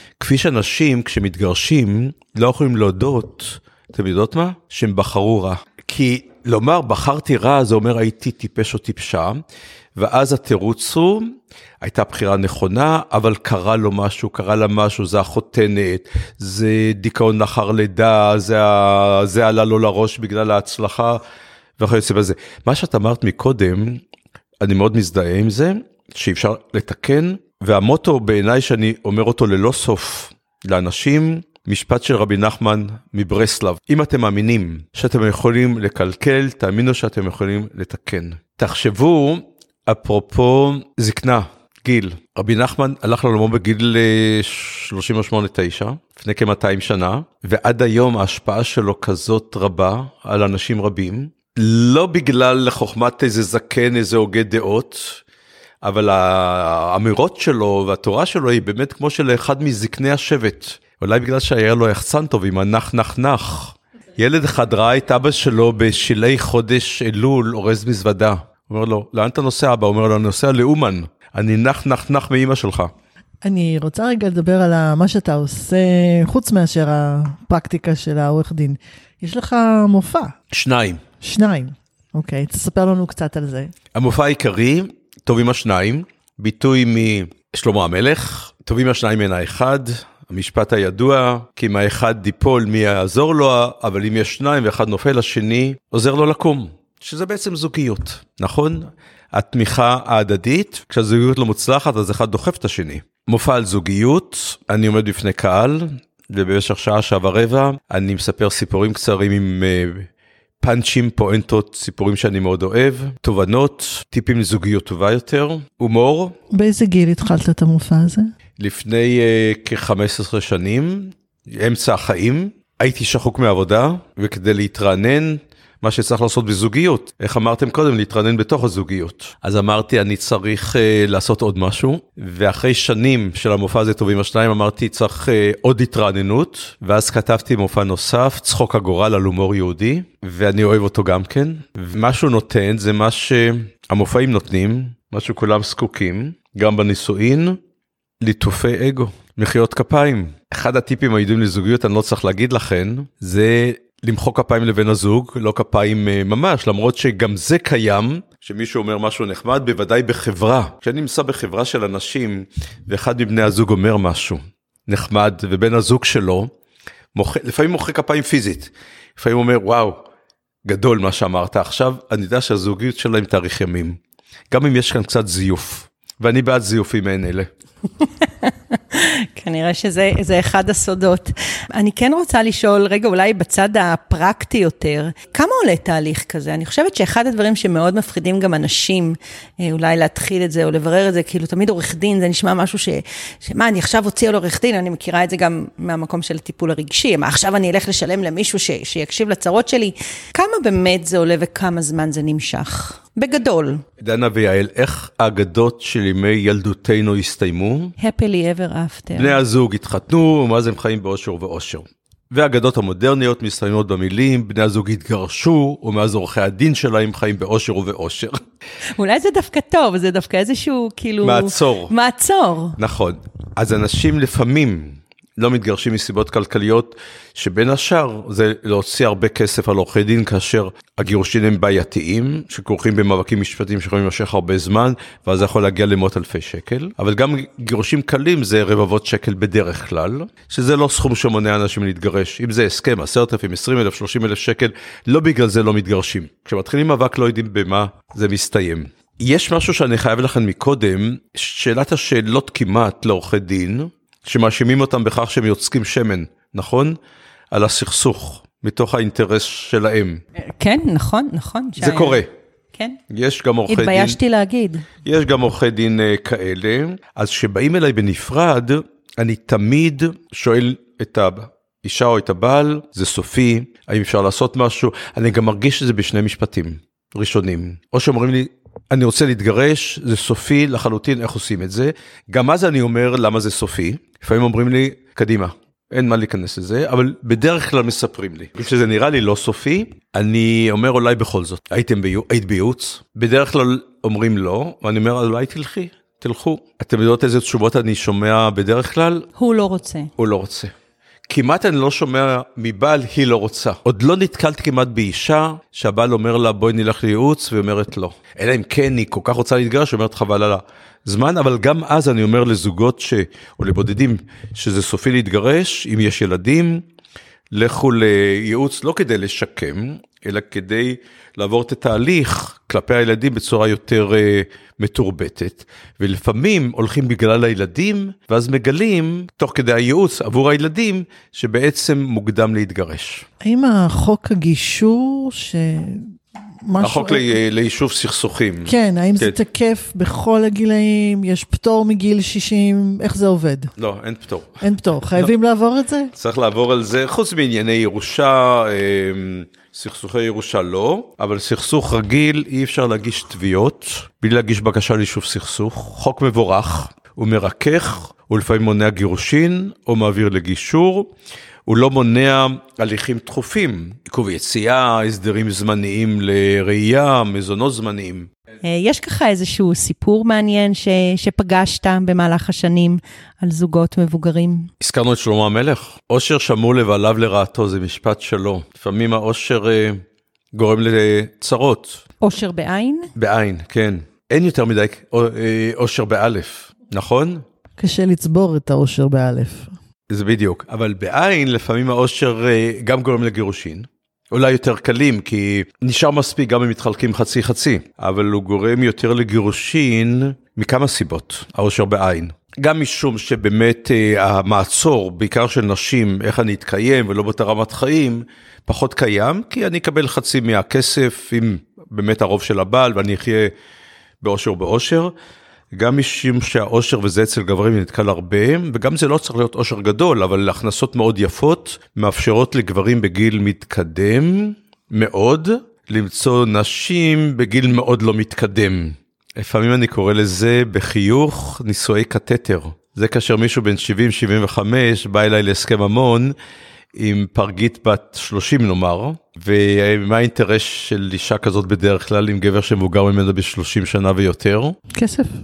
כפי שאנשים, כשמתגרשים, לא יכולים להודות, אתם יודעות מה? שהם בחרו רע. כי לומר בחרתי רע זה אומר הייתי טיפש או טיפשה, ואז התירוץ הוא, הייתה בחירה נכונה, אבל קרה לו משהו, קרה לה משהו, זה החותנת, זה דיכאון לאחר לידה, זה, זה עלה לו לראש בגלל ההצלחה. וכיוצא בזה. מה שאת אמרת מקודם, אני מאוד מזדהה עם זה, שאי אפשר לתקן, והמוטו בעיניי שאני אומר אותו ללא סוף לאנשים, משפט של רבי נחמן מברסלב, אם אתם מאמינים שאתם יכולים לקלקל, תאמינו שאתם יכולים לתקן. תחשבו, אפרופו זקנה, גיל, רבי נחמן הלך לעולמו בגיל 38-9, אה, לפני כ-200 שנה, ועד היום ההשפעה שלו כזאת רבה על אנשים רבים, לא בגלל חוכמת איזה זקן, איזה הוגה דעות, אבל האמירות שלו והתורה שלו היא באמת כמו של אחד מזקני השבט. אולי בגלל שהיה לו יחצן טוב עם הנח נח נח. ילד אחד ראה את אבא שלו בשלהי חודש אלול אורז מזוודה. אומר לו, לאן אתה נוסע אבא? הוא אומר לו, אני נוסע לאומן, אני נח נח נח מאימא שלך. אני רוצה רגע לדבר על מה שאתה עושה, חוץ מאשר הפרקטיקה של העורך דין. יש לך מופע, שניים. שניים. אוקיי, תספר לנו קצת על זה. המופע העיקרי, טובים השניים, ביטוי משלמה המלך, טובים השניים מן האחד, המשפט הידוע, כי אם האחד ייפול מי יעזור לו, אבל אם יש שניים ואחד נופל, השני עוזר לו לקום, שזה בעצם זוגיות, נכון? התמיכה ההדדית, כשהזוגיות לא מוצלחת אז אחד דוחף את השני. מופע על זוגיות, אני עומד בפני קהל, ובמשך שעה, שעה ורבע, אני מספר סיפורים קצרים עם אה, פאנצ'ים, פואנטות, סיפורים שאני מאוד אוהב, תובנות, טיפים לזוגיות טובה יותר, הומור. באיזה גיל התחלת את המופע הזה? לפני uh, כ-15 שנים, אמצע החיים, הייתי שחוק מעבודה, וכדי להתרענן, מה שצריך לעשות בזוגיות, איך אמרתם קודם, להתרענן בתוך הזוגיות. אז אמרתי, אני צריך uh, לעשות עוד משהו, ואחרי שנים של המופע הזה טובים השניים, אמרתי, צריך uh, עוד התרעננות, ואז כתבתי מופע נוסף, צחוק הגורל על הומור יהודי, ואני אוהב אותו גם כן. ומה שהוא נותן זה מה שהמופעים נותנים, מה שכולם זקוקים, גם בנישואין, ליטופי אגו, מחיאות כפיים. אחד הטיפים הידועים לזוגיות, אני לא צריך להגיד לכן, זה למחוא כפיים לבן הזוג, לא כפיים אה, ממש, למרות שגם זה קיים, שמישהו אומר משהו נחמד, בוודאי בחברה. כשאני נמצא בחברה של אנשים, ואחד מבני הזוג אומר משהו נחמד, ובן הזוג שלו, מוח... לפעמים מוחא כפיים פיזית, לפעמים אומר וואו, גדול מה שאמרת עכשיו, אני יודע שהזוגיות שלהם תאריך ימים. גם אם יש כאן קצת זיוף, ואני בעד זיופים מעין אלה. כנראה שזה זה אחד הסודות. אני כן רוצה לשאול, רגע, אולי בצד הפרקטי יותר, כמה עולה תהליך כזה? אני חושבת שאחד הדברים שמאוד מפחידים גם אנשים, אה, אולי להתחיל את זה או לברר את זה, כאילו תמיד עורך דין, זה נשמע משהו ש... שמה, אני עכשיו אוציא על עורך דין, אני מכירה את זה גם מהמקום של הטיפול הרגשי, מה, עכשיו אני אלך לשלם למישהו ש, שיקשיב לצרות שלי? כמה באמת זה עולה וכמה זמן זה נמשך? בגדול. דנה ויעל, איך האגדות של ימי ילדותנו הסתיימו? happily ever after. בני הזוג התחתנו, ואז הם חיים באושר ואושר. והאגדות המודרניות מסתיימות במילים, בני הזוג התגרשו, ומאז עורכי הדין שלהם חיים באושר ובאושר. אולי זה דווקא טוב, זה דווקא איזשהו כאילו... מעצור. מעצור. נכון. אז אנשים לפעמים לא מתגרשים מסיבות כלכליות, שבין השאר זה להוציא הרבה כסף על עורכי דין כאשר הגירושין הם בעייתיים, שכרוכים במאבקים משפטיים שיכולים להימשך הרבה זמן, ואז זה יכול להגיע למאות אלפי שקל. אבל גם גירושים קלים זה רבבות שקל בדרך כלל, שזה לא סכום שמונע אנשים להתגרש. אם זה הסכם, עשרת אלפים, עשרים אלף, שלושים אלף שקל, לא בגלל זה לא מתגרשים. כשמתחילים מאבק לא יודעים במה זה מסתיים. יש משהו שאני חייב לכם מקודם, שאלת השאלות כמעט לעורכי דין, שמאשימים אותם בכך שהם יוצקים שמן, נכון? על הסכסוך, מתוך האינטרס שלהם. כן, נכון, נכון. זה קורה. כן. יש גם עורכי דין, התביישתי להגיד. יש גם עורכי דין אה, כאלה, אז כשבאים אליי בנפרד, אני תמיד שואל את האישה או את הבעל, זה סופי, האם אפשר לעשות משהו? אני גם מרגיש שזה בשני משפטים ראשונים. או שאומרים לי, אני רוצה להתגרש, זה סופי לחלוטין, איך עושים את זה? גם אז אני אומר למה זה סופי. לפעמים אומרים לי, קדימה, אין מה להיכנס לזה, אבל בדרך כלל מספרים לי. כשזה נראה לי לא סופי, אני אומר אולי בכל זאת, הייתם ביו... היית בייעוץ? בדרך כלל אומרים לא, ואני אומר אולי תלכי, תלכו. אתם יודעות איזה תשובות אני שומע בדרך כלל? הוא לא רוצה. הוא לא רוצה. כמעט אני לא שומע מבעל היא לא רוצה. עוד לא נתקלת כמעט באישה שהבעל אומר לה בואי נלך לייעוץ והיא אומרת לא. אלא אם כן היא כל כך רוצה להתגרש, היא אומרת חבל על הזמן, אבל גם אז אני אומר לזוגות ש... או לבודדים שזה סופי להתגרש, אם יש ילדים, לכו לייעוץ לא כדי לשקם, אלא כדי לעבור את התהליך כלפי הילדים בצורה יותר uh, מתורבתת. ולפעמים הולכים בגלל הילדים, ואז מגלים, תוך כדי הייעוץ עבור הילדים, שבעצם מוקדם להתגרש. האם החוק הגישור, ש... משהו... החוק לי, ליישוב סכסוכים. כן, האם כן. זה תקף בכל הגילאים? יש פטור מגיל 60? איך זה עובד? לא, אין פטור. אין פטור, חייבים לא. לעבור את זה? צריך לעבור על זה, חוץ מענייני ירושה, אמ, סכסוכי ירושה לא, אבל סכסוך רגיל אי אפשר להגיש תביעות בלי להגיש בקשה ליישוב סכסוך. חוק מבורך, הוא מרכך, הוא לפעמים מונע גירושין או מעביר לגישור. הוא לא מונע הליכים דחופים, עיכוב יציאה, הסדרים זמניים לראייה, מזונות זמניים. אה, יש ככה איזשהו סיפור מעניין ש, שפגשת במהלך השנים על זוגות מבוגרים? הזכרנו את שלמה המלך. עושר שמור לבעליו לרעתו, זה משפט שלו. לפעמים העושר אה, גורם לצרות. עושר בעין? בעין, כן. אין יותר מדי אה, עושר באלף, נכון? קשה לצבור את העושר באלף. זה בדיוק, אבל בעין לפעמים העושר אה, גם גורם לגירושין. אולי יותר קלים, כי נשאר מספיק גם אם מתחלקים חצי חצי, אבל הוא גורם יותר לגירושין מכמה סיבות, העושר בעין. גם משום שבאמת אה, המעצור, בעיקר של נשים, איך אני אתקיים ולא באותה רמת חיים, פחות קיים, כי אני אקבל חצי מהכסף, אם באמת הרוב של הבעל, ואני אחיה באושר באושר. גם משום שהאושר וזה אצל גברים נתקל הרבה, וגם זה לא צריך להיות אושר גדול, אבל הכנסות מאוד יפות מאפשרות לגברים בגיל מתקדם מאוד למצוא נשים בגיל מאוד לא מתקדם. לפעמים אני קורא לזה בחיוך נישואי קתטר. זה כאשר מישהו בן 70-75 בא אליי להסכם ממון עם פרגית בת 30 נאמר, ומה האינטרס של אישה כזאת בדרך כלל עם גבר שמבוגר ממנו ב-30 שנה ויותר? כסף.